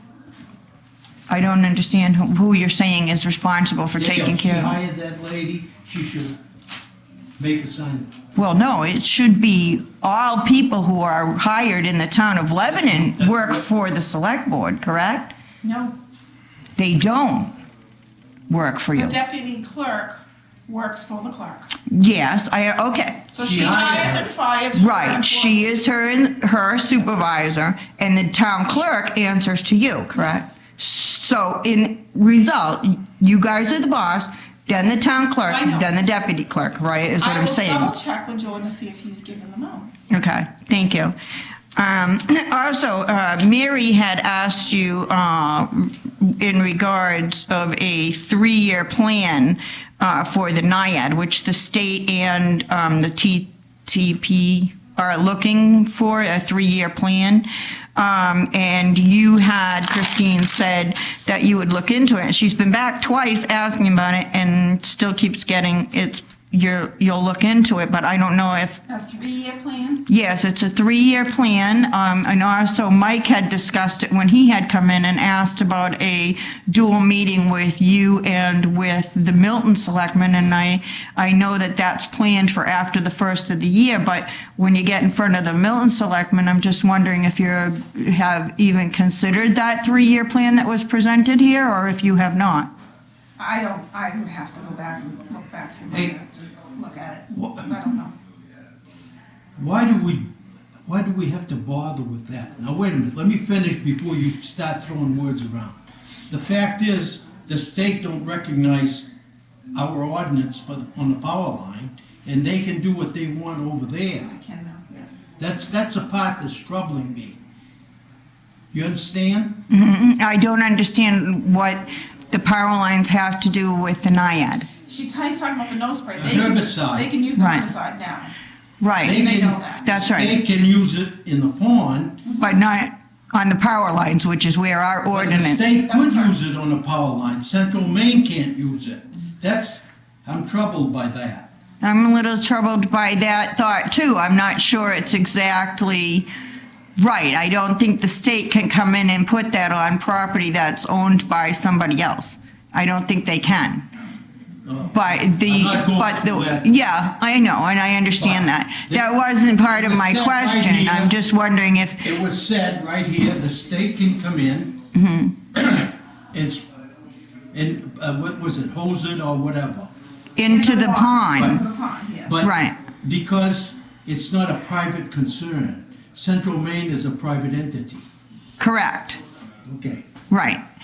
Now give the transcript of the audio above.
I don't understand who- who you're saying is responsible for Yeah, taking care of it. She hired that lady, she should make a sign. Well, no, it should be all people who are hired in the town of Lebanon work for the select board, correct? No, They don't work for the you. deputy clerk works for the clerk. Yes, I, okay, So She she hired hires her. and fires. her right, she employees. is her, her supervisor, and the town clerk answers to you, correct? So in result, you guys are the boss, then the town clerk, I know. then the deputy clerk, right, is what I'm saying. I will double check with Jordan to see if he's given them out. Okay, thank you. Um, Also, uh, Mary had asked you uh, in regards of a three-year plan uh, for the NIAID, which the state and um, the TTP are looking for, a three-year plan. Um, And you had, Christine said that you would look into it. She's been back twice asking about it and still keeps getting, it's, you're, you'll look into it, but I don't know if A three-year plan? Yes, it's a three-year plan, um, and also Mike had discussed it when he had come in and asked about a dual meeting with you and with the Milton Selectmen, and I, I know that that's planned for after the first of the year, but when you get in front of the Milton Selectmen, I'm just wondering if you have even considered that three-year plan that was presented here, or if you have not? I don't, I would have to go back and look back through my Hey. minutes and look at it, What- 'cause I don't know. Why do we, why do we have to bother with that? Now, wait a minute, let me finish before you start throwing words around. The fact is, the state don't recognize our ordinance for, on the power line, and they can do what they want over there. I can know, yeah. That's, that's the part that's troubling me. You understand? Mhm. I don't understand what the power lines have to do with the NIAID. She's he's talking about the nose spray. A They can- herbicide. They can use the Right. herbicide now. Right. And they can- know that. That's right. They can use it in the pond, But not on the power lines, which is where our but the ordinance. state That's could right. use it on the power line, central Maine can't use it. That's, I'm troubled by that. I'm a little troubled by that thought too. I'm not sure it's exactly right. I don't think the state can come in and put that on property that's owned by somebody else. I don't think they can. Uh, But the, I'm not going but through the, that. yeah, I know, and I understand that. But That wasn't part of it was my set right question. here. I'm just wondering if, It was said right here, the state can come in Mm-hmm. and, and, uh, what was it, hose it or whatever. into the Into pond, the pond, yes. But- right? Because it's not a private concern. Central Maine is a private entity. Correct, Okay, right.